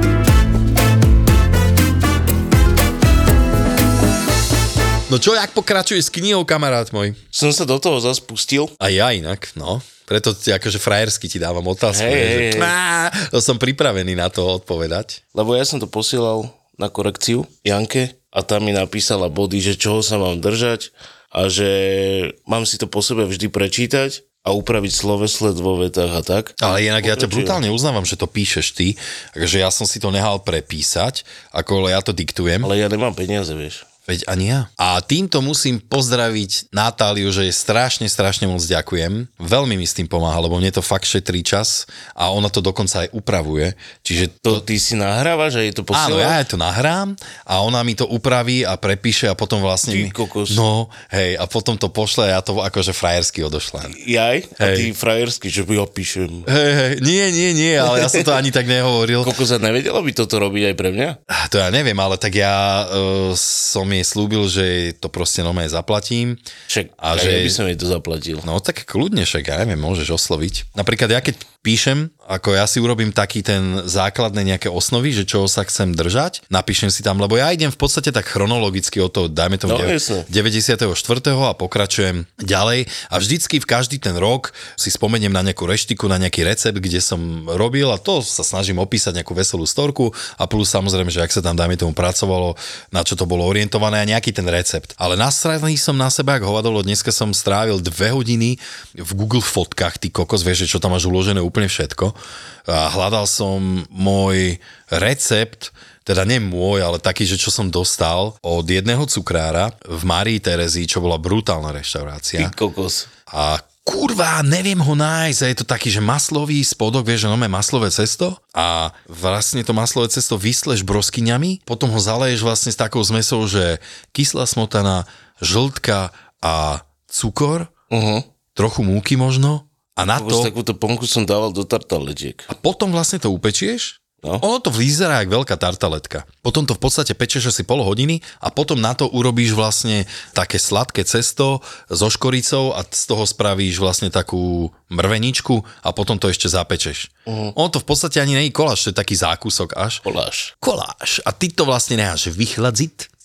No čo, jak pokračuje s knihou, kamarát môj? Som sa do toho zase pustil. A ja inak, no. Preto ti, akože frajersky ti dávam otázku. Hej, ne, že, hej, hej. Á, to som pripravený na to odpovedať. lebo ja som to posielal na korekciu Janke a tam mi napísala body, že čoho sa mám držať a že mám si to po sebe vždy prečítať a upraviť slovesled vo vetách a tak. Ale inak ja ťa Pokračujem. brutálne uznávam, že to píšeš ty, že ja som si to nehal prepísať, ako ja to diktujem. Ale ja nemám peniaze, vieš. Veď ani ja. A týmto musím pozdraviť Natáliu, že je strašne, strašne moc ďakujem. Veľmi mi s tým pomáha, lebo mne to fakt šetrí čas a ona to dokonca aj upravuje. Čiže To ty si nahrávaš a je to Áno, posielané? ja aj to nahrám a ona mi to upraví a prepíše a potom vlastne... Ty mi- kokos. No, hej, a potom to pošle a ja to akože frajersky odošlem. Jaj? A Hej. ty frajersky, že by ja píšem. Hej, hej, nie, nie, nie, ale ja som to ani tak nehovoril. Koľko sa nevedelo by toto robiť aj pre mňa? To ja neviem, ale tak ja uh, som jej slúbil, že jej to proste nome zaplatím. Však, A a že- že... by som jej to zaplatil. No tak kľudne však, ja neviem, môžeš osloviť. Napríklad ja keď píšem, ako ja si urobím taký ten základné nejaké osnovy, že čoho sa chcem držať, napíšem si tam, lebo ja idem v podstate tak chronologicky od toho, dajme tomu No, de- jasne. 94. a pokračujem ďalej a vždycky v každý ten rok si spomeniem na nejakú reštiku, na nejaký recept, kde som robil a to sa snažím opísať nejakú veselú storku a plus samozrejme, že ak sa tam dajme tomu pracovalo, na čo to bolo orientované a nejaký ten recept. Ale nasraný som na seba, ak hovadolo, dneska som strávil dve hodiny v Google fotkách, ty kokos, vieš, že čo tam máš uložené úplne všetko. A hľadal som môj recept, teda nie môj, ale taký, že čo som dostal od jedného cukrára v Marii Terezii, čo bola brutálna Ty reštaurácia. kokos. A kurva, neviem ho nájsť. A je to taký, že maslový spodok, vieš, že máme maslové cesto a vlastne to maslové cesto vysleš broskyňami, potom ho zaleješ vlastne s takou zmesou, že kyslá smotana, žltka a cukor, Uh-huh. trochu múky možno a na Kokos, Mhm. to... takúto ponku som dával do tartaletiek. A potom vlastne to upečieš. No. No. Ono to vyzerá jak veľká tartaletka. Potom to v podstate pečeš asi pol hodiny a potom na to urobíš vlastne také sladké cesto so škoricou a z toho spravíš vlastne takú mrveničku a potom to ešte zapečeš. Mhm. Uh-huh. Ono to v podstate ani nie je koláč, to je taký zákusok až. Koláš. Koláč. A ty to vlastne necháš vychladziť